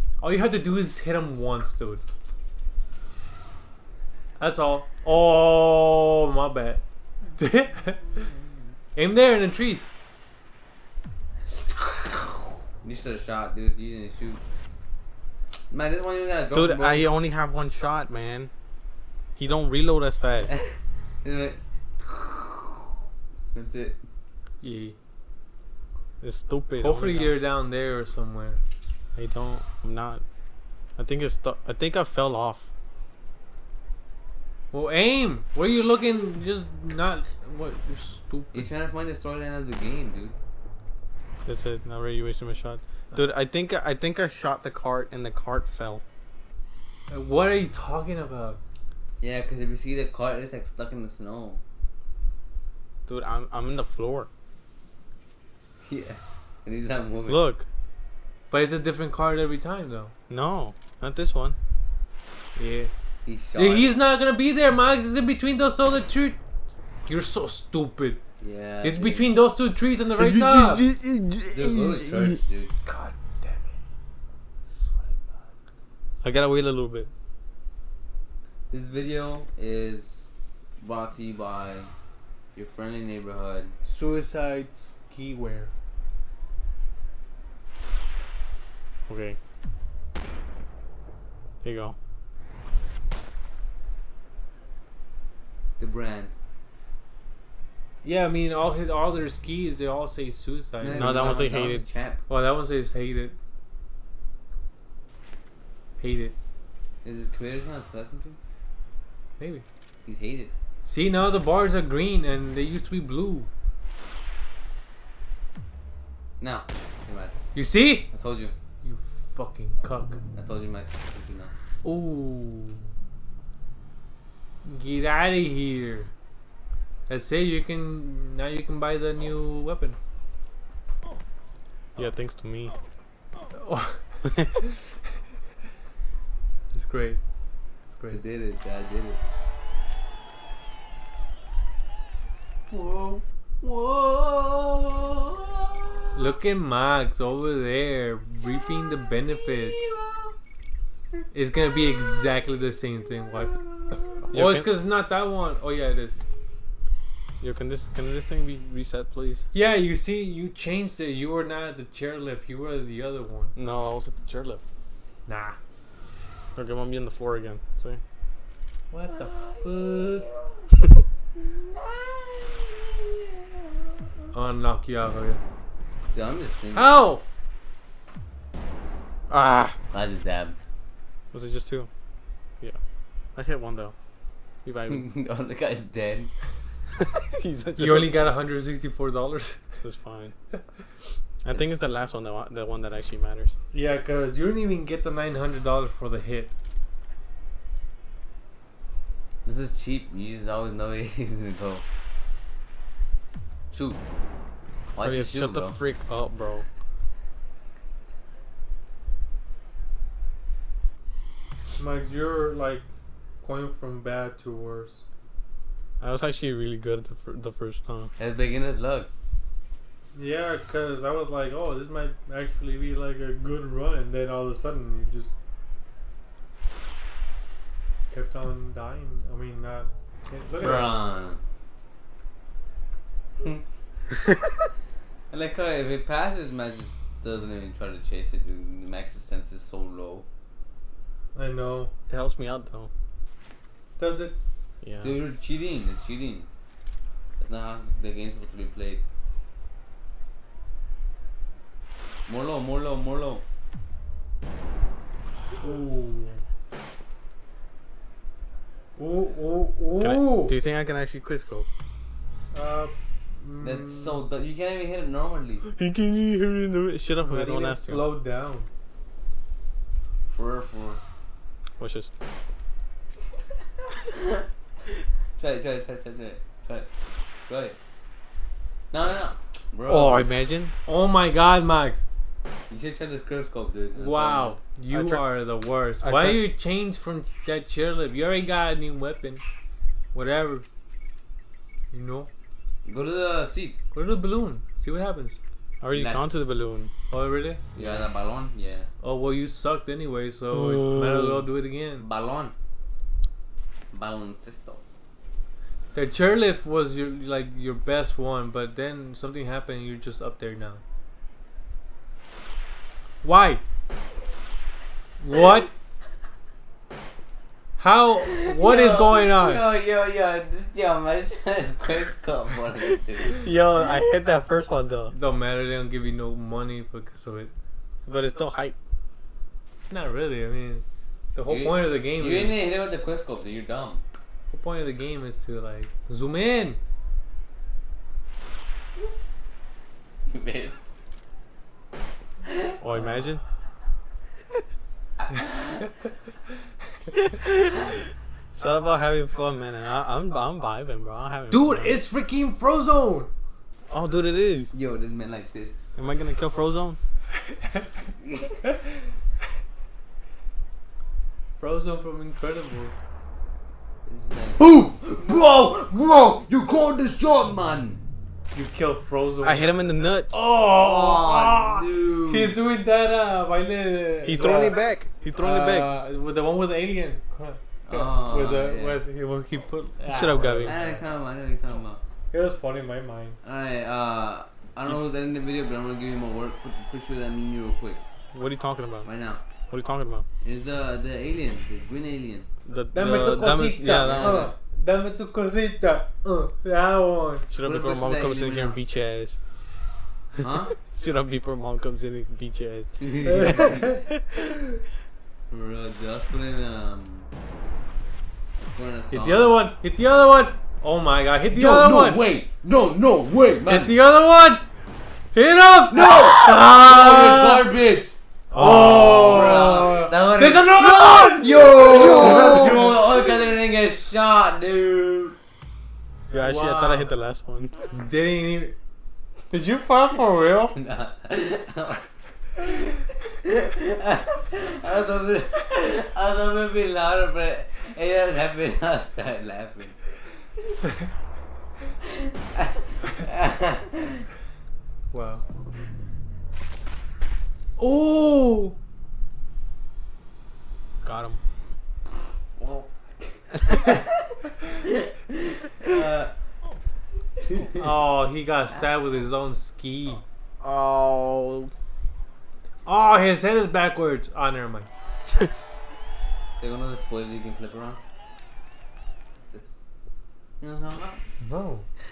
All you have to do is hit him once, dude. That's all. Oh, my bad. Aim there in the trees. You should have shot, dude. You didn't shoot. Man, this one you gotta go. Dude. I only have one shot, man. He don't reload as fast. You That's it. Yeah. It's stupid. Hopefully Oh you're down there or somewhere. I don't. I'm not. I think it's. I think I fell off. Well, aim. Where are you looking? Just not. What? You're stupid. He's trying to find the storyline of the game, dude. That's it. Not really wasting my shot, dude. I think I think I shot the cart and the cart fell. Uh, what are you talking about? Yeah, because if you see the cart, it's like stuck in the snow. Dude, I'm I'm in the floor. Yeah. And he's not moving. Look, But it's a different card every time, though. no, not this one. Yeah. He shot. Yeah, he's not gonna be there, Max. It's in between those other two. You're so stupid. Yeah. It's dude. between those two trees on the right top. Dude, go to church, dude. God damn it. Swear to God. I gotta wait a little bit. This video is brought to you by your friendly neighborhood. Suicide ski wear. Okay. There you go. The brand. Yeah, I mean all his all their skis they all say suicide. No, that one say was hated. Champ. Oh, that one says hated. Hated. Is it. Is it creator not plus something? Maybe. He's hated. See now the bars are green and they used to be blue. Now, you're mad. You see? I told you. You fucking cuck. I told you, Max. I told. Ooh. Get out of here. Let's say you can now you can buy the new weapon. Yeah, thanks to me. Oh. it's great. It's great. I did it. I did it. Whoa. Whoa. Look at Max over there reaping the benefits. It's gonna be exactly the same thing. Why? Yeah, oh, it's because it's not that one. Oh yeah, it is. Yo, can this can this thing be reset, please? Yeah, you see, you changed it. You were not at the chairlift. You were the other one. No, I was at the chairlift. Nah. Okay, I'm gonna be on the floor again. See? What the fuck? I'll knock you out. Okay. Dude, I'm just singing. How? Ah, I just dabbed. was it just two? Yeah, I hit one though. He vibed. oh, the guy's dead. He's just You only got $164. It's fine. I think it's the last one that wa- the one that actually matters. Yeah, because you didn't even get the $900 for the hit. This is cheap. You just always know he's gonna go. Shoot. Why'd you shoot, shut bro? the freak up, bro. Max, you're like going from bad to worse. I was actually really good at the, fir- the first time. It's beginner's luck. Yeah, because I was like, oh, this might actually be like a good run. And then all of a sudden, you just kept on dying. I mean, not. Look at that. Bruh. I like how if it passes, Max just doesn't even try to chase it, dude. Max's sense is so low. I know. It helps me out though. Does it? Yeah. Dude, you're cheating. It's cheating. That's not how the game's supposed to be played. More low, more low, more low. Ooh. Ooh, ooh, ooh. I, do you think I can actually quick scope? Uh, That's mm, so. du- You can't even hit it normally. He can you hear it in the Shut up, I don't even ask you. slow down. For real, for real. Watch this. Try it, try it, try it, try it, try it. Try it. No, no, no. Bro. Oh, imagine. Oh my God, Max! You should try this curve scope, dude. I'm Wow, you try- are the worst. I Why try- you change from that chairlift? You already got a new weapon. Whatever. You know. Go to the seats. Go to the balloon. See what happens. I already Less. gone to the balloon. Oh really? Yeah, the balloon. Yeah. Oh well, you sucked anyway, so might as oh. well do it again. Balloon. Baloncesto. The chairlift was your like your best one, but then something happened. You're just up there now. Why? What? How? What is Yo, going on? Yo, yo, yo, yo, man, this is quick scope, what is it. Yo, I hit that first one though, Don't matter. They don't give you no money because of it. but it's still hype. Not really. I mean, the whole You- point of the game You is didn't hit it with the quick scope, dude. You're dumb. the point of the game is to like zoom in. You missed. Oh, imagine. Shout about having fun, man. And I, I'm I'm vibing, bro. I'm having Dude, fun. it's freaking Frozone. oh, dude, it is. Yo, this man like this. Am I gonna kill Frozone? Frozone from Incredibles. This man- Boom! Bro! Bro! You called this job, man! You killed Frozone. I hit him in the nuts. Oh, Oh, ah. dude. He's doing that uh, baile. He thrown uh, it back. He thrown it back. uh, With the one with the alien. Oh, with the yeah. with he, where he put. Shut up, Gabby. I know what you're talking about. I know what you're talking about. It was funny in my mind. Alright, uh, I don't know who's editing the video, but I'm gonna give you my work. Put the picture of that meme real quick. What are you talking about? Right now. What are you talking about? It's the the alien, the green alien. The, Dame the tu diamond- cosita. yeah, that one. Uh, Dame tu cosita. Uh, that one. Shut up What before mom it's comes in here and beat your ass. Huh? Shut up before mom comes in and beat your ass. For real, dude. Put in um. let's put in a Hit the other one. Hit the other one. Oh my god. Hit the Yo, other no, one. wait. No, no, wait, man. Hit the other one. Hit him. No! Ah! Oh, you're garbage. Oh. Bro, that one There's is- another one. Yo! Yo! All because I didn't get shot, dude. Yeah, actually, I thought I hit the last one. Didn't even. Did you fall for real? Nah. I was hoping, I was hoping to be louder, but it just happened. I started laughing. Wow. Oh. Got him. uh, Oh, he got stabbed with his own ski. Oh. Oh, his head is backwards. Oh, never mind. Take one of those toys you can flip around. This. You know what I'm talking